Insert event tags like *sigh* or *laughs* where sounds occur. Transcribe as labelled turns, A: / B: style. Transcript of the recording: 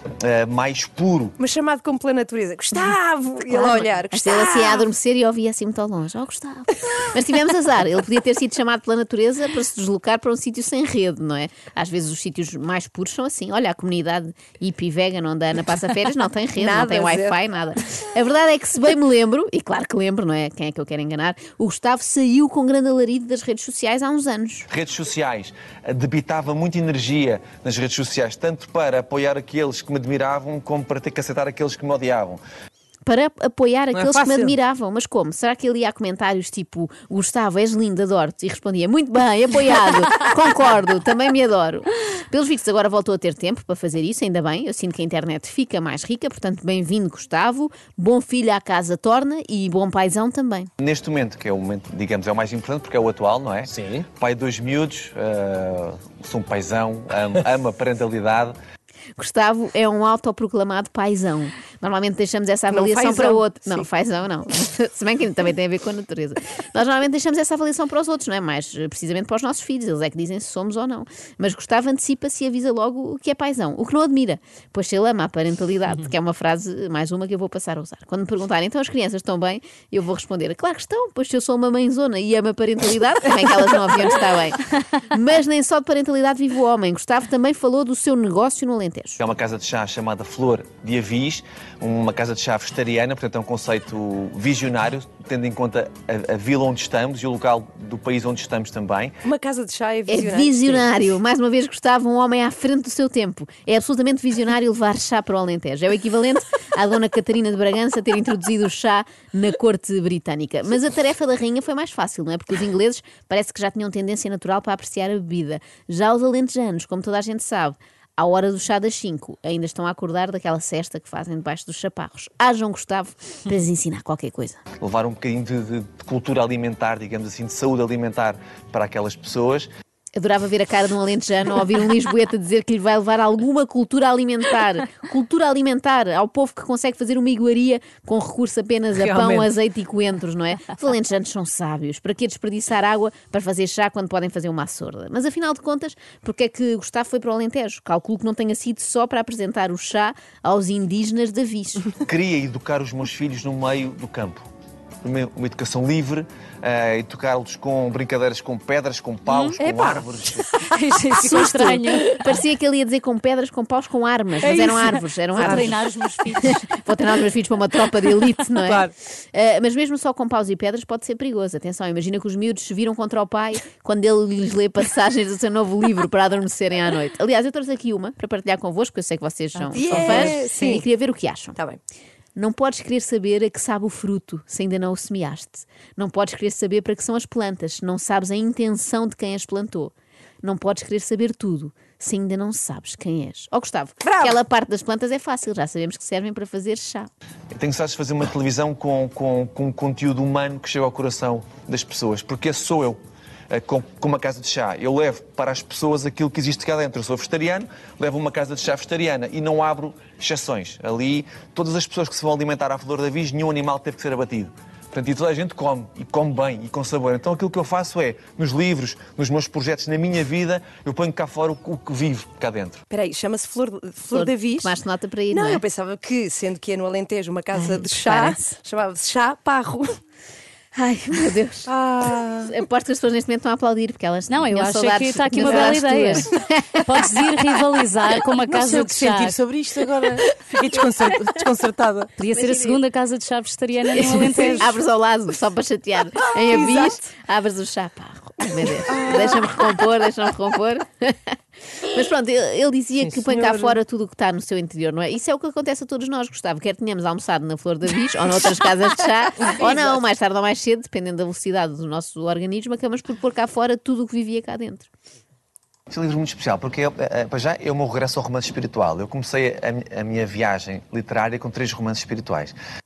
A: eh, mais puro.
B: Mas chamado como pela natureza. Gustavo! E ele a olhar.
C: A estrela se ia
B: Gustavo!
C: adormecer e ouvia assim muito ao longe. Oh, Gustavo. Mas tivemos azar. Ele podia ter sido chamado pela natureza para se deslocar para um sítio sem rede, não é? Às vezes os sítios mais puros são assim. Olha, a comunidade hippie vegan onde a Ana passa férias não tem rede, não
B: Nada,
C: tem Wi-Fi, nada. A verdade é que, se bem me lembro, e claro que lembro, não é? Quem é que eu quero enganar? O Gustavo saiu com grande alarido das redes sociais há uns anos.
A: Redes sociais, debitava muita energia nas redes sociais, tanto para apoiar aqueles que me admiravam, como para ter que aceitar aqueles que me odiavam.
C: Para apoiar
B: é
C: aqueles que me admiravam. Mas como? Será que ele ia a comentários tipo Gustavo, és lindo, adoro-te? E respondia muito bem, apoiado, *laughs* concordo, também me adoro. Pelos vistos, agora voltou a ter tempo para fazer isso, ainda bem. Eu sinto que a internet fica mais rica, portanto, bem-vindo, Gustavo. Bom filho à casa torna e bom paizão também.
A: Neste momento, que é o momento, digamos, é o mais importante, porque é o atual, não é?
D: Sim.
A: Pai de dois miúdos, eh, sou um paizão, amo, amo a parentalidade.
C: Gustavo é um autoproclamado paizão. Normalmente deixamos essa avaliação para outro. Não, fazão não. *laughs* Se bem que também tem a ver com a natureza. Nós normalmente deixamos essa avaliação para os outros, não é? Mais eh, precisamente para os nossos filhos. Eles é que dizem se somos ou não. Mas Gustavo antecipa-se e avisa logo o que é paizão. O que não admira, pois ele ama a parentalidade, que é uma frase, mais uma que eu vou passar a usar. Quando me perguntarem, então as crianças estão bem, eu vou responder, claro que estão, pois se eu sou uma mãezona e amo a parentalidade, é que elas não haviam de estar bem? *laughs* Mas nem só de parentalidade vive o homem. Gustavo também falou do seu negócio no Alentejo.
A: É uma casa de chá chamada Flor de Avis, uma casa de chá vegetariana, portanto é um conceito visionário, tendo em conta a, a vila onde estamos e o local do país onde estamos também.
B: Uma casa de chá é
C: É
B: visionário.
C: visionário. Mais uma vez, Gustavo, um homem à frente do seu tempo. É absolutamente visionário levar chá para o Alentejo. É o equivalente à Dona Catarina de Bragança ter introduzido o chá na corte britânica. Mas a tarefa da rainha foi mais fácil, não é? Porque os ingleses parece que já tinham tendência natural para apreciar a bebida. Já os alentejanos, como toda a gente sabe, à hora do chá das 5, ainda estão a acordar daquela cesta que fazem debaixo dos chaparros. Hajam Gustavo para lhes ensinar qualquer coisa.
A: Levar um bocadinho de- de cultura alimentar, digamos assim, de saúde alimentar para aquelas pessoas.
C: Adorava ver a cara de um alentejano ao ouvir um lisboeta dizer que lhe vai levar alguma cultura alimentar. Cultura alimentar ao povo que consegue fazer uma iguaria com recurso apenas a pão,
B: Realmente.
C: azeite e coentros, não é? Os alentejanos são sábios. Para que desperdiçar água para fazer chá quando podem fazer uma açorda? Mas afinal de contas, porque é que Gustavo foi para o Alentejo? Calculo que não tenha sido só para apresentar o chá aos indígenas da Viz.
A: Queria educar os meus filhos no meio do campo. Uma, uma educação livre, eh, educá-los com brincadeiras com pedras, com paus, com
B: epá.
A: árvores. *laughs*
E: Ficou
C: Susto.
E: estranho.
C: Parecia que ele ia dizer com pedras, com paus, com armas, mas
B: É
C: eram
B: isso.
C: árvores, eram
E: Vou
C: árvores.
E: treinar os meus *laughs* filhos.
C: Vou treinar os meus filhos para uma tropa de elite, não é?
B: Claro.
C: Ah, mas mesmo só com paus e pedras pode ser perigoso. Atenção, imagina que os miúdos se viram contra o pai quando ele lhes lê passagens do seu novo livro para adormecerem à noite. Aliás, eu trouxe aqui uma para partilhar convosco, porque eu sei que vocês são, são
B: Yeah,
C: fãs
B: sim.
C: e queria ver o que acham.
B: Está bem.
C: Não podes querer saber a que sabe o fruto se ainda não o semeaste. Não podes querer saber para que são as plantas se não sabes a intenção de quem as plantou. Não podes querer saber tudo se ainda não sabes quem és. Ó Gustavo,
B: Bravo!
C: aquela parte das plantas é fácil, já sabemos que servem para fazer chá.
A: Eu tenho saudades de fazer uma televisão com, com, com um conteúdo humano que chega ao coração das pessoas, porque esse sou eu. Eh, Com, com uma casa de chá. Eu levo para as pessoas aquilo que existe cá dentro. Eu sou vegetariano, levo uma casa de chá vegetariana e não abro exceções. Ali, todas as pessoas que se vão alimentar à flor da vis, nenhum animal teve que ser abatido. Portanto, e toda a gente come, e come bem, e com sabor. Então aquilo que eu faço é, nos livros, nos meus projetos, na minha vida, eu ponho cá fora o, o que vive cá dentro.
B: Espera aí, chama-se Flor, Flor, Flor da Vis.
C: Tomaste nota para ir,
B: não,
C: não é?
B: eu pensava que, sendo que é no Alentejo uma casa de chá, chamava-se Chá Parro.
C: Ai, meu Deus.
B: Ah,
C: Aposto que as pessoas neste momento estão a aplaudir porque elas
E: Não, eu acho é que está aqui uma bela ideia. Podes ir rivalizar com uma
D: Não sei
E: casa
D: o
E: de chá.
D: sentir sobre isto agora. Fiquei desconcer- desconcertada.
E: Podia ser a segunda casa de chá vegetariana no *laughs* Alentejo.
C: Abres ao lado, só para chatear. Em avis, abres o chá. Pá, meu Deus. Deixa-me recompor, deixa-me recompor. *laughs* Mas pronto, ele, ele dizia
D: Sim,
C: que põe cá
D: senhora.
C: fora tudo o que está no seu interior, não é? Isso é o que acontece a todos nós, Gustavo. Quer tenhamos almoçado na Flor da Vis ou noutras *laughs* casas de chá, ou não, mais tarde ou mais cedo, dependendo da velocidade do nosso organismo, acabamos por pôr cá fora tudo o que vivia cá dentro.
A: Este é um livro muito especial, porque é, é, para já é o meu regresso ao romance espiritual. Eu comecei a, a minha viagem literária com três romances espirituais.